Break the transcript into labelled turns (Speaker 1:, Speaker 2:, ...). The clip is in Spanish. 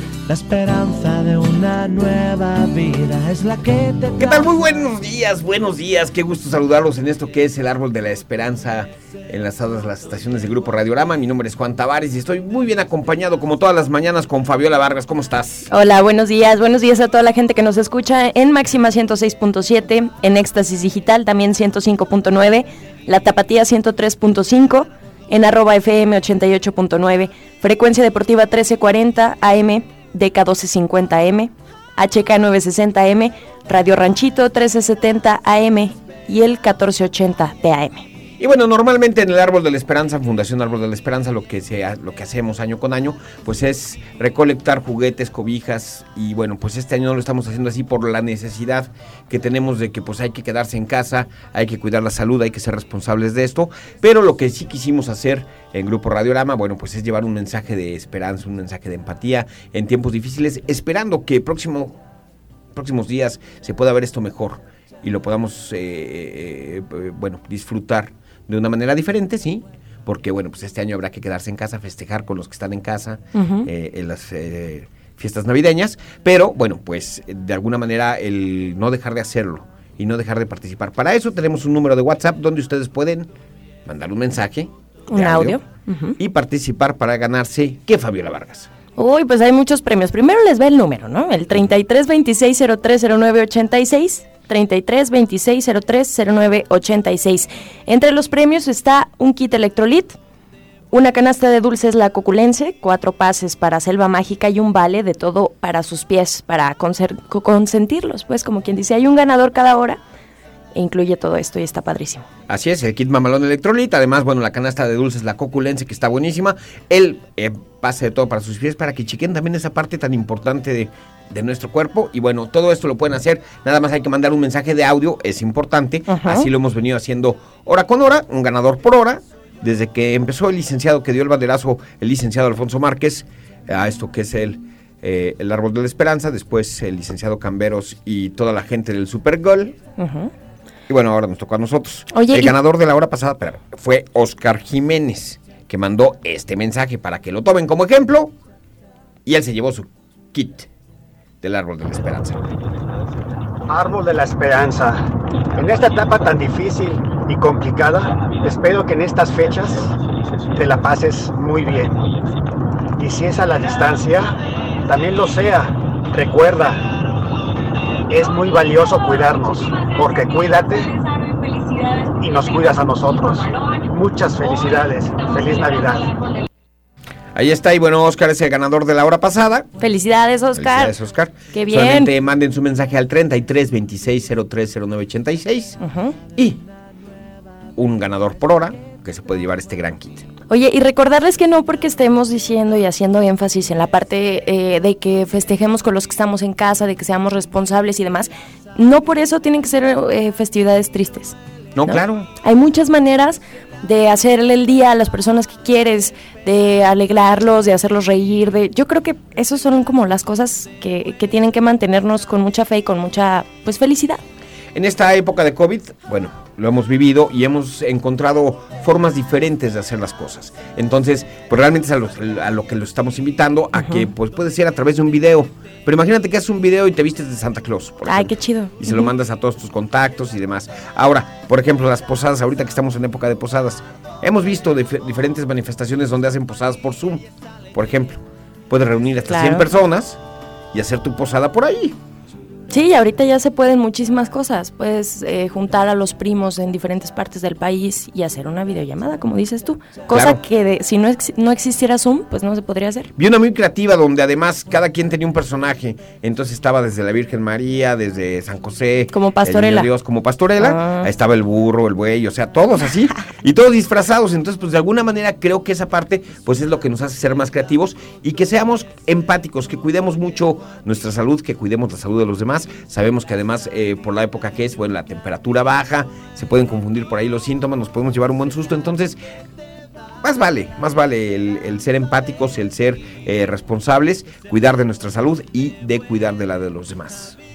Speaker 1: La esperanza de una nueva vida es la que te
Speaker 2: ¿Qué tal? Muy buenos días, buenos días. Qué gusto saludarlos en esto que es el Árbol de la Esperanza, enlazadas las estaciones de Grupo Radiorama. Mi nombre es Juan Tavares y estoy muy bien acompañado, como todas las mañanas, con Fabiola Vargas. ¿Cómo estás?
Speaker 3: Hola, buenos días. Buenos días a toda la gente que nos escucha en Máxima 106.7, en Éxtasis Digital también 105.9, La Tapatía 103.5, en arroba FM 88.9, Frecuencia Deportiva 1340 AM, DK 1250M, HK 960M, Radio Ranchito 1370 AM y el 1480 PM.
Speaker 2: Y bueno, normalmente en el Árbol de la Esperanza, Fundación Árbol de la Esperanza, lo que, sea, lo que hacemos año con año, pues es recolectar juguetes, cobijas. Y bueno, pues este año no lo estamos haciendo así por la necesidad que tenemos de que pues hay que quedarse en casa, hay que cuidar la salud, hay que ser responsables de esto. Pero lo que sí quisimos hacer en Grupo Radiorama, bueno, pues es llevar un mensaje de esperanza, un mensaje de empatía en tiempos difíciles, esperando que próximo, próximos días se pueda ver esto mejor y lo podamos, eh, eh, eh, bueno, disfrutar de una manera diferente, sí, porque bueno, pues este año habrá que quedarse en casa, festejar con los que están en casa eh, en las eh, fiestas navideñas, pero bueno, pues de alguna manera el no dejar de hacerlo y no dejar de participar. Para eso tenemos un número de WhatsApp donde ustedes pueden mandar un mensaje,
Speaker 3: Un audio.
Speaker 2: Y participar para ganarse, ¿qué Fabiola Vargas?
Speaker 3: Uy, pues hay muchos premios. Primero les va el número, ¿no? El 33 26 03 09 86. 33 26 03 09 86. Entre los premios está un kit electrolit, una canasta de dulces La Coculense, cuatro pases para Selva Mágica y un vale de todo para sus pies, para consentirlos. Pues como quien dice, hay un ganador cada hora e incluye todo esto y está padrísimo.
Speaker 2: Así es, el kit mamalón electrolita, además, bueno, la canasta de dulces, la coculense, que está buenísima, el eh, pase de todo para sus pies, para que chiquen también esa parte tan importante de, de nuestro cuerpo, y bueno, todo esto lo pueden hacer, nada más hay que mandar un mensaje de audio, es importante,
Speaker 3: Ajá.
Speaker 2: así lo hemos venido haciendo hora con hora, un ganador por hora, desde que empezó el licenciado que dio el banderazo, el licenciado Alfonso Márquez, a esto que es el, eh, el Árbol de la Esperanza, después el licenciado Camberos y toda la gente del Super Gol. Y bueno, ahora nos tocó a nosotros.
Speaker 3: Oye,
Speaker 2: el
Speaker 3: y-
Speaker 2: ganador de la hora pasada fue Oscar Jiménez, que mandó este mensaje para que lo tomen como ejemplo. Y él se llevó su kit del Árbol de la Esperanza.
Speaker 4: Árbol de la Esperanza. En esta etapa tan difícil y complicada, espero que en estas fechas te la pases muy bien. Y si es a la distancia, también lo sea. Recuerda, es muy valioso cuidarnos, porque cuídate y nos cuidas a nosotros. Muchas felicidades. Feliz Navidad.
Speaker 2: Ahí está, y bueno, Oscar es el ganador de la hora pasada.
Speaker 3: Felicidades, Oscar.
Speaker 2: Felicidades, Oscar.
Speaker 3: Qué bien.
Speaker 2: Solamente manden su mensaje al 33 26 03 09 86 y un ganador por hora que se puede llevar este gran kit.
Speaker 3: Oye, y recordarles que no porque estemos diciendo y haciendo énfasis en la parte eh, de que festejemos con los que estamos en casa, de que seamos responsables y demás, no por eso tienen que ser eh, festividades tristes.
Speaker 2: No, claro.
Speaker 3: Hay muchas maneras de hacerle el día a las personas que quieres, de alegrarlos, de hacerlos reír, de yo creo que esas son como las cosas que, que tienen que mantenernos con mucha fe y con mucha pues felicidad.
Speaker 2: En esta época de COVID, bueno, lo hemos vivido y hemos encontrado formas diferentes de hacer las cosas. Entonces, pues realmente es a lo, a lo que lo estamos invitando, a que pues puede ser a través de un video. Pero imagínate que haces un video y te vistes de Santa Claus. por
Speaker 3: Ay,
Speaker 2: ejemplo,
Speaker 3: qué chido.
Speaker 2: Y se lo mandas a todos tus contactos y demás. Ahora, por ejemplo, las posadas, ahorita que estamos en época de posadas, hemos visto dif- diferentes manifestaciones donde hacen posadas por Zoom. Por ejemplo, puedes reunir hasta 100
Speaker 3: Claro.
Speaker 2: personas y hacer tu posada por ahí.
Speaker 3: Sí, ahorita ya se pueden muchísimas cosas. Puedes eh, juntar a los primos en diferentes partes del país y hacer una videollamada, como dices tú. Cosa
Speaker 2: Claro.
Speaker 3: que de- si no, ex- no existiera Zoom, pues no se podría hacer.
Speaker 2: Vi una muy creativa donde además cada quien tenía un personaje. Entonces estaba desde la Virgen María, desde San José.
Speaker 3: Como
Speaker 2: el
Speaker 3: Pastorela.
Speaker 2: Dios como pastorela.
Speaker 3: Ah.
Speaker 2: Estaba el burro, el buey, o sea, todos así. y todos disfrazados. Entonces, pues de alguna manera creo que esa parte pues es lo que nos hace ser más creativos y que seamos empáticos, que cuidemos mucho nuestra salud, que cuidemos la salud de los demás. Sabemos que además eh, por la época que es, bueno, la temperatura baja, se pueden confundir por ahí los síntomas, nos podemos llevar un buen susto. Entonces, más vale, más vale el, ser empáticos, el ser eh, responsables, cuidar de nuestra salud y de cuidar de la de los demás.